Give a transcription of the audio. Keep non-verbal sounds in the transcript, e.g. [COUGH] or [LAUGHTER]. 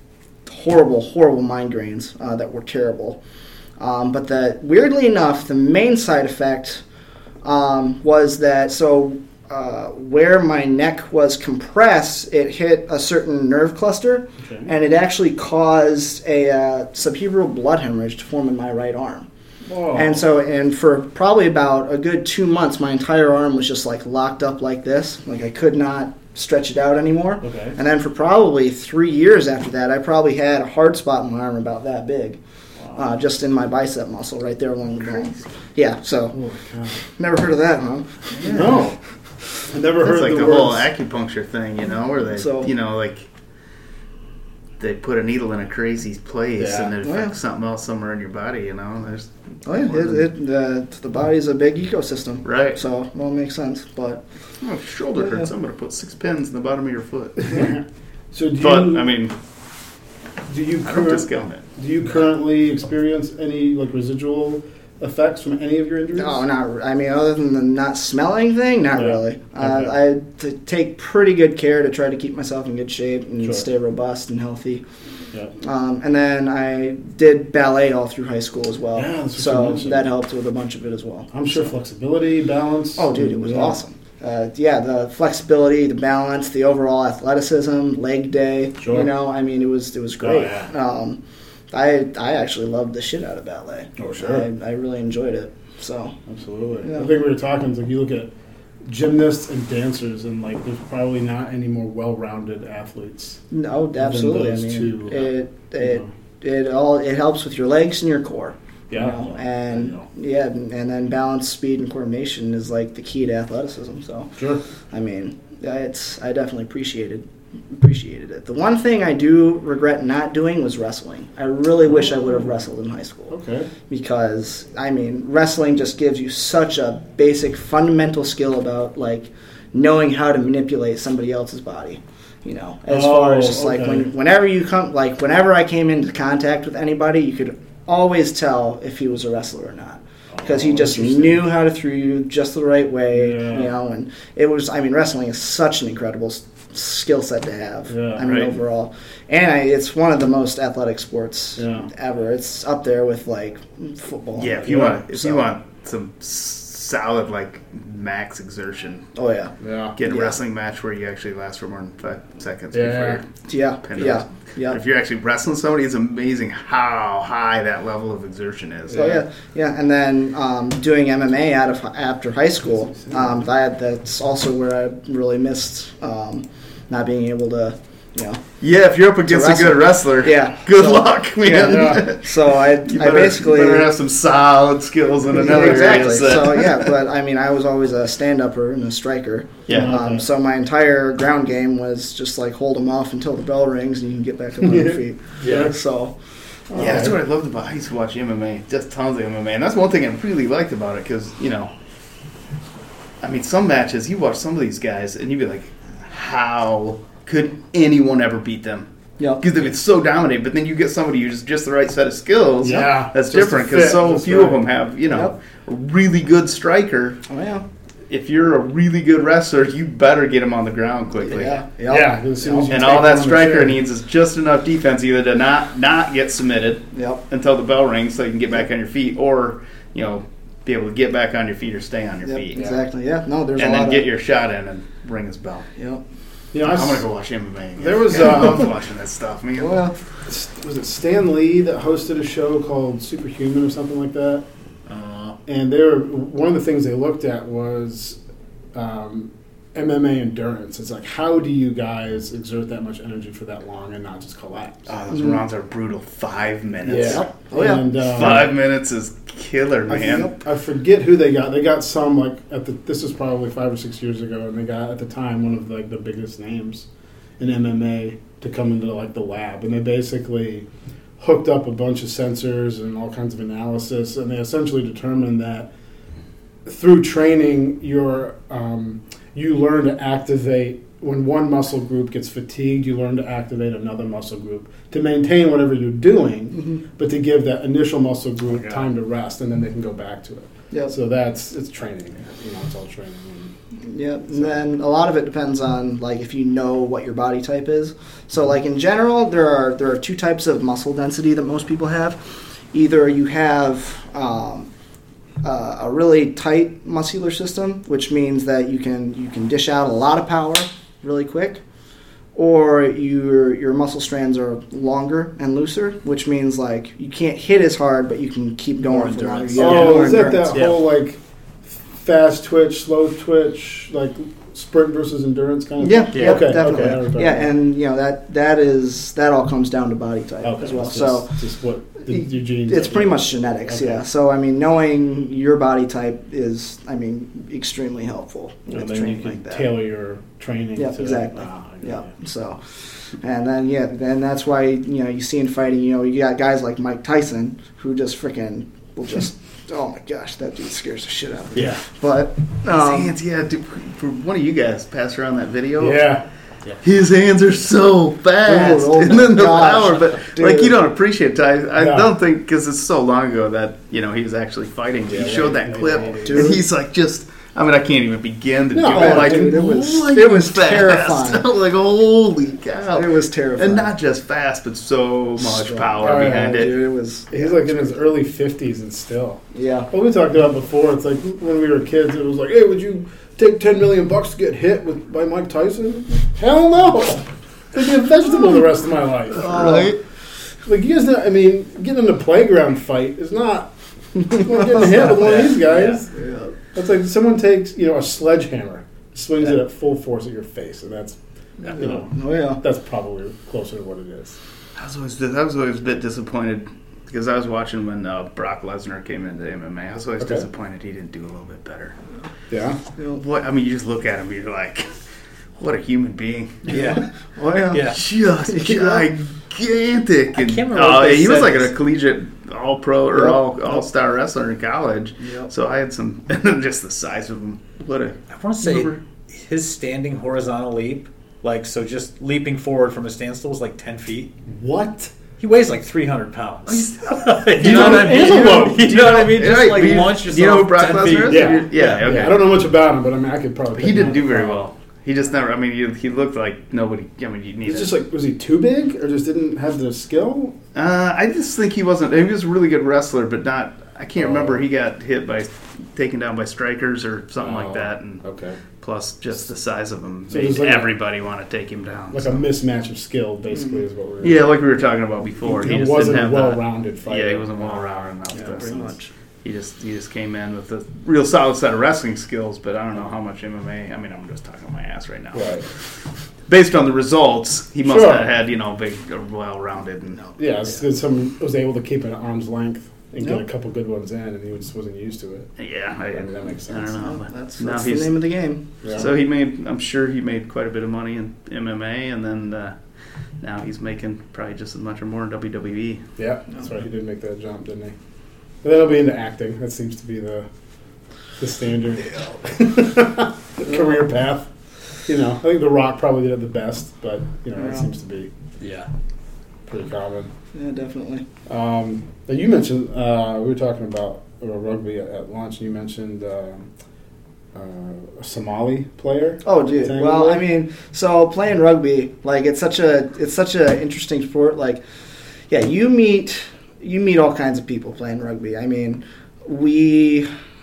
horrible, horrible migraines uh, that were terrible. Um, but the weirdly enough, the main side effect um, was that so uh, where my neck was compressed, it hit a certain nerve cluster, Okay. and it actually caused a uh, subhebral blood hemorrhage to form in my right arm. Whoa. And so, and for probably about a good two months, my entire arm was just like locked up like this. Like I could not stretch it out anymore. Okay. And then for probably three years after that, I probably had a hard spot in my arm about that big. Uh, just in my bicep muscle right there along the bone. Yeah, oh so my God. never heard of that, huh? No. I never That's heard like the, the, words. whole acupuncture thing, you know, where they, So- you know, like they put a needle in a crazy place Yeah. and it Yeah. affects something else somewhere in your body, you know. There's Oh, yeah, it, it, uh, the body's a big ecosystem. right. So, well, it makes sense. But oh, shoulder hurts. I'm gonna put six pins in the bottom of your foot. So do but you, I mean, do you I don't current, discount it. do you currently experience any like residual effects from any of your injuries? No, not. r- I mean, other than the not smelling thing, not Yeah. really. Uh, I t- take pretty good care to try to keep myself in good shape and Sure. stay robust and healthy. Yeah. Um, and then I did ballet all through high school as well, Yeah, that's what you so mentioned. that helped with a bunch of it as well. I'm sure flexibility, balance. Oh, dude, it was yeah. awesome. Uh, yeah, the flexibility, the balance, the overall athleticism, leg day. Sure. Oh, You know, I mean, it was it was great. yeah. um, I I actually loved the shit out of ballet. Oh, sure. I, I really enjoyed it. So Absolutely. Yeah. I think we were talking, it's like you look at gymnasts and dancers, and like there's probably not any more well rounded athletes. no, absolutely. I those mean, two, it you it know. it all it helps with your legs and your core. Yeah. You know? And Yeah. yeah, and then balance, speed, and coordination is like the key to athleticism. So Sure. I mean, yeah, it's I definitely appreciated appreciated it. The one thing I do regret not doing was wrestling. I really wish I would have wrestled in high school Okay. because I mean, wrestling just gives you such a basic fundamental skill about like knowing how to manipulate somebody else's body. You know, as Oh, far as just like okay. when, whenever you come, like whenever I came into contact with anybody, you could always tell if he was a wrestler or not because he Oh, just interesting. knew how to throw you just the right way, Yeah. you know. And it was, I mean, wrestling is such an incredible s- skill set to have. Yeah, I mean, right. overall, and I, it's one of the most athletic sports Yeah. ever. It's up there with like football. Yeah, if you Yeah. want, if you want some s- solid like max exertion, Oh yeah, Yeah. get a Yeah. wrestling match where you actually last for more than five seconds. Yeah. Before yeah, Pin yeah, yeah. If you're actually wrestling somebody, it's amazing how high that level of exertion is. Oh yeah, yeah, and then um, doing MMA out of after high school. Um, that that's also where I really missed um, not being able to, you know, Yeah, if you're up against a wrestle. good wrestler, Yeah. good So- luck, man. Yeah. [LAUGHS] So I, [LAUGHS] You I better, basically you better have some solid skills in another exactly. area. So yeah, but I mean, I was always a stand-upper and a striker. Yeah. Um, so my entire ground game was just like hold them off until the bell rings and you can get back up on your feet. [LAUGHS] Yeah. So Yeah, that's what I loved about. I used to watch MMA, just tons of MMA, and that's one thing I really liked about it because you know, I mean, some matches you watch some of these guys and you'd be like, how could anyone ever beat them? yeah, Because they've been so dominant, but then you get somebody who's just the right set of skills. Yeah. that's Just different the because fit, so that's few of right. them have you know a really good striker. oh yeah, If you're a really good wrestler, you better get him on the ground quickly. yeah, Yeah. yeah, 'cause as soon as you And take all that one, striker sure. needs is just enough defense either to not not get submitted yep. until the bell rings so you can get back on your feet or you know be able to get back on your feet or stay on your Yep, feet exactly. Yeah, no, there's and a lot then get of your shot in and ring his bell yep. You know, I i'm s- gonna go watch mma again. There was, [LAUGHS] I love um, watching that stuff man Well, was it Stan Lee that hosted a show called Superhuman or something like that? uh, And they were, one of the things they looked at was um, MMA endurance. It's like, how do you guys exert that much energy for that long and not just collapse? oh, those rounds are brutal five minutes yeah. Oh, yeah. And, um, five minutes is killer I man think- I forget who they got. They got some like at the. This was probably five or six years ago, and they got at the time one of like the biggest names in MMA to come into like the lab, and they basically hooked up a bunch of sensors and all kinds of analysis, and they essentially determined that through training, your um, you learn to activate. When one muscle group gets fatigued, you learn to activate another muscle group to maintain whatever you're doing, but to give that initial muscle group Yeah. time to rest, and then they can go back to it. yep. So that's it's training. man. You know, it's all training. Yeah, and then a lot of it depends on like if you know what your body type is. So like in general, there are there are two types of muscle density that most people have. Either you have um, uh, a really tight muscular system, which means that you can you can dish out a lot of power really quick, or your your muscle strands are longer and looser, which means like you can't hit as hard, but you can keep More going for longer. endurance. You have oh, more is that endurance. that Yeah. whole like fast twitch, slow twitch, like sprint versus endurance kind of? Yeah, thing? yeah, okay, definitely. Okay, I remember yeah, that. and you know that that is that all comes down to body type okay, as well. it's So just, just what the, your genes. it's are. pretty much genetics, Okay. yeah. So I mean, knowing your body type is, I mean, extremely helpful You know, with then you training can like that. tailor your training. Yeah, to, exactly. Ah, I get Yeah. it. So, and then yeah, then that's why you know you see in fighting, you know, you got guys like Mike Tyson who just freaking [LAUGHS] will just, oh my gosh, that dude scares the shit out of me. Yeah. But His um, hands, yeah dude, for one of you guys passed around that video Yeah. his hands are so fast Oh, oh and then my the gosh, power but like dude. you don't appreciate I, I No. don't think because it's so long ago that you know he was actually fighting he showed that clip Dude. and he's like just I mean I can't even begin to No, do it like dude, it was- lightning it was fast. [LAUGHS] terrifying. like holy cow It was terrifying. and not just fast but so much Strong. power Oh, yeah, behind it dude, it was He's like in his early 50s and still. yeah. Well, we talked about before. It's like when we were kids, it was like, hey, would you take 10 million bucks to get hit with by Mike Tyson? Hell no! I'd be a vegetable the rest of my life. right Like, you guys know, I mean, getting in a playground fight is not. I'm getting hit with one of these guys. That's like someone takes, you know, a sledgehammer, swings it at full force at your face, and that's, you know, Oh yeah. that's probably closer to what it is. I was always I was always a bit disappointed because I was watching when uh, Brock Lesnar came into MMA. I was always Okay. disappointed he didn't do a little bit better. Yeah. What I mean, you just look at him, you're like, [LAUGHS] what a human being! Yeah. Oh yeah. Yeah. Just gigantic. And, remember oh, what they he was said. like a collegiate all pro or Yep. all all star wrestler in college. Yep. So I had some, [LAUGHS] and then just the size of him. What a I want to say Remember- his standing horizontal leap, like so, just leaping forward from a standstill is like ten feet. What? He weighs like three hundred [LAUGHS] pounds. you know know what I an mean? antelope. You know what I mean? Yeah, Just right, like but you- launch do yourself you know who Brock 10 Lesnar feet. is? Yeah. Yeah, okay. I don't know much about him, but I mean, I could probably. He didn't do very well. well. He just never. I mean, he, he looked like nobody. I mean, you need. It's just like, was he too big or just didn't have the skill? Uh, I just think he wasn't. He was a really good wrestler, but not. I can't remember. He got hit by, taken down by strikers or something like that, and Oh, Okay. plus just the size of him So it made was like a- everybody want to take him down. Like a so. mismatch of skill, basically, is what we're. Mm-hmm. yeah, like we were talking about before. He, He just wasn't didn't a have well well rounded the, fighter. Yeah, he wasn't well rounded enough. to- Pretty much. He just he just came in with a real solid set of wrestling skills, but I don't know how much MMA. I mean, I'm just talking my ass right now. Right. Based on the results, he must Sure. have had you know big, well rounded and. Yeah, it's 'cause someone was able to keep it at arm's length and get Yep. a couple good ones in, and he just wasn't used to it. Yeah, I, I mean, that makes I sense. don't know. but That's, now that's the he's- name of the game. Yeah. So he made, I'm sure he made quite a bit of money in MMA, and then uh, now he's making probably just as much or more in E. WWE. yeah, that's right. He did make that jump, didn't he? But then he'll be into acting. That seems to be the the standard [LAUGHS] career path. You know, I think The Rock probably did it the best, but you know, that Yeah. seems to be Yeah. pretty common. Yeah, definitely. Um, now you mentioned uh, we were talking about uh, rugby at, at lunch, and you mentioned um, uh, a Somali player. Oh, dude. Tango Well, ball? I mean, so playing rugby, like it's such a it's such an interesting sport. Like, yeah, you meet you meet all kinds of people playing rugby. I mean, we